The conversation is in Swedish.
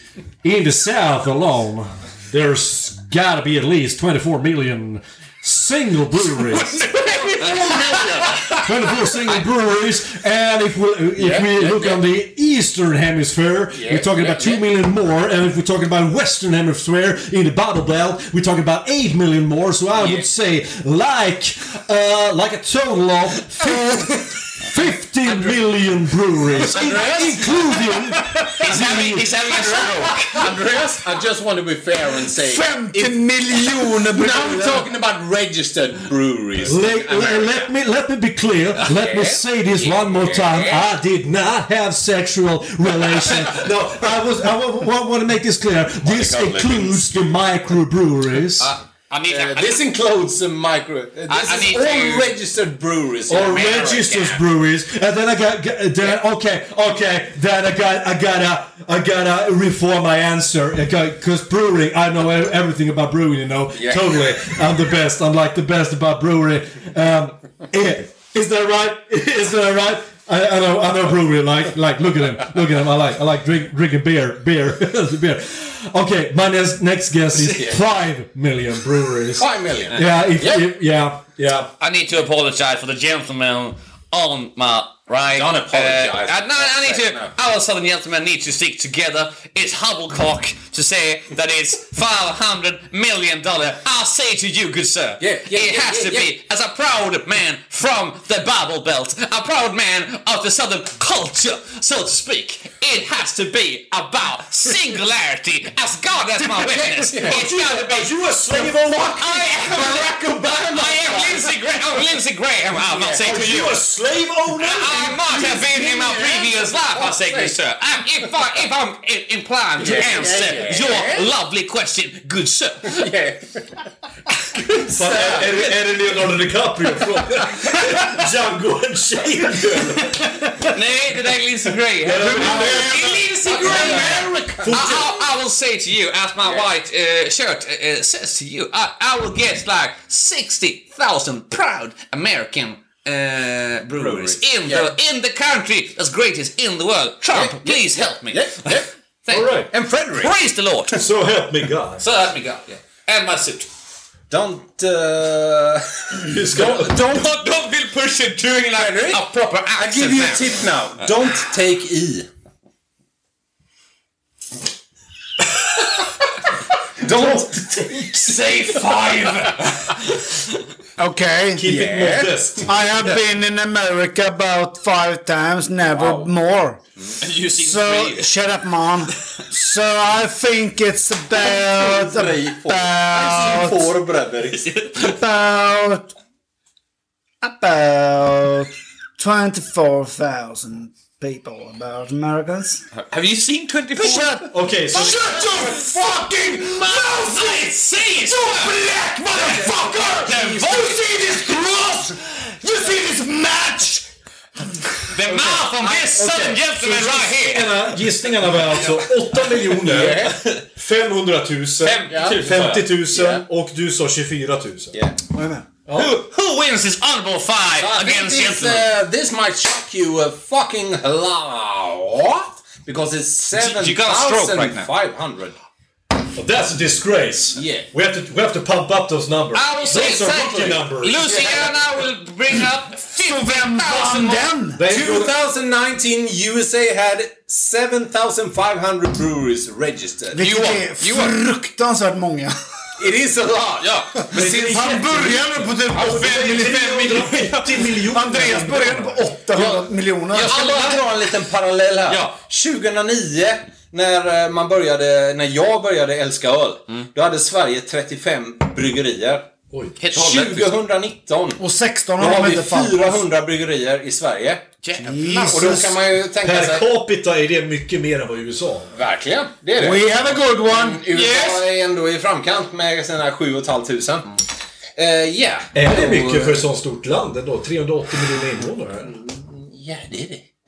in the South alone, there's gotta be at least 24 million single breweries. 24 single breweries, and if we if we look on the Eastern Hemisphere, we're talking about two million more, and if we're talking about Western Hemisphere in the Bible Belt, we're talking about eight million more. So I would say like uh, like a total of. fif- 50 million breweries, in- including the Andreas, I just want to be fair and say 50 miljoner now we're talking about registered breweries. Let, let me let me be clear. Let me say this one more time. I did not have sexual relation. No, I was. I want to make this clear. This Monica includes the microbreweries. Uh, Anita, this includes the micro. uh, This I- I is need all to- registered breweries. in Or America. registers breweries, and then I got, got- then okay, okay, then I got I gotta I gotta reform my answer because brewing I know e- everything about brewing, you know, Yeah. totally. I'm the best. I'm like the best about brewery. Um, eh, is that right? Is that right? I, I know I know brewery like like look at him look at him I like I like drink, drinking beer beer beer. Okay, my next next guess is five million breweries. Five million. Yeah, if, Yeah. if- yeah, yeah. I need to apologize for the gentleman on my right. Don't apologize. Uh, I- no, I need Fuck's sake, to. no. Our southern gentlemen need to stick together. It's hubblecock to say that it's five hundred million dollar. I say to you, good sir, Yeah, yeah, it yeah, has yeah, to be as a proud man from the Bible Belt, a proud man of the southern culture, so to speak. It has to be about singularity, as God has my witness. It's got to be. You a slave I am Barack Obama. I am Lindsey Graham. I'm Lindsey Graham. I'll not say to you. slave owner? I might have been in my previous life. I say to you, sir. I'm, if I if I'm i- inclined to Yeah, answer yeah, yeah. your lovely question, good sir. Fan, är, är, det- är det Leonardo DiCaprio från Django Unchained? Nej, det där är Lindsey Graham. Det är Lindsey Graham. I, I, I will say to you, as my white uh, shirt uh, uh, says to you, I, I will get like 60,000 proud American uh, breweries, in the in the country that's greatest in the world. Trump, please help me. Thank All right. And Frederick. Praise the Lord. so So help me God. help me God. Yeah. And my suit. Don't, uh, don't, don't, But don't feel pushed doing like Frederick, a proper I accent. give you a man. tip now. Don't take E. don't Say five. Okej. Keep it modest. I have been in America about five times, never more. Using So, three. shut up man. So I think it's about, Three, four. about, four brothers. about, about 24,000 people about miracles. Have you seen 24? Shut- Okay, so- Shut your fucking mouth! I see it! You black motherfucker! You see this cross? You see this match? The mouth of this southern gentleman right here! Gissningarna, gissningarna var alltså 8 miljoner, 500 000, 50 000 och du sa 24 000. Who, who wins this honorable fight I think against this, gentlemen? uh, this might shock you a fucking lot because it's You- you got a stroke right now. 7,500. Well, that's a disgrace. Yeah. We have to, we have to pump up those numbers. I will say Those are rookie exactly. numbers. Luciana will bring up 50,000 more. Damn! They go- 2019 USA had 7,500 breweries registered. Vilket Johan, är Johan. fruktansvärt många. It is a lot. Ja, men sin- han började på typ 5 miljoner. 80 miljoner. Andreas började på 800 miljoner. Jag ska bara dra en liten parallell här. Ja. 2009, när, eh, man började, när jag började älska öl, Mm. då hade Sverige 35 bryggerier. Helt och hållet. 2019, Och 16 då av dem har är vi inte fan. 400 bryggerier i Sverige. Och då kan man ju tänka Per sig, capita är det mycket mer än vad USA verkligen, det är det. We have a good one! USA Yes. är ändå i framkant med sina 7 500. Eh, yeah. är. Det är Och, mycket för ett sånt stort land ändå. 380 miljoner invånare. Ja, det är det.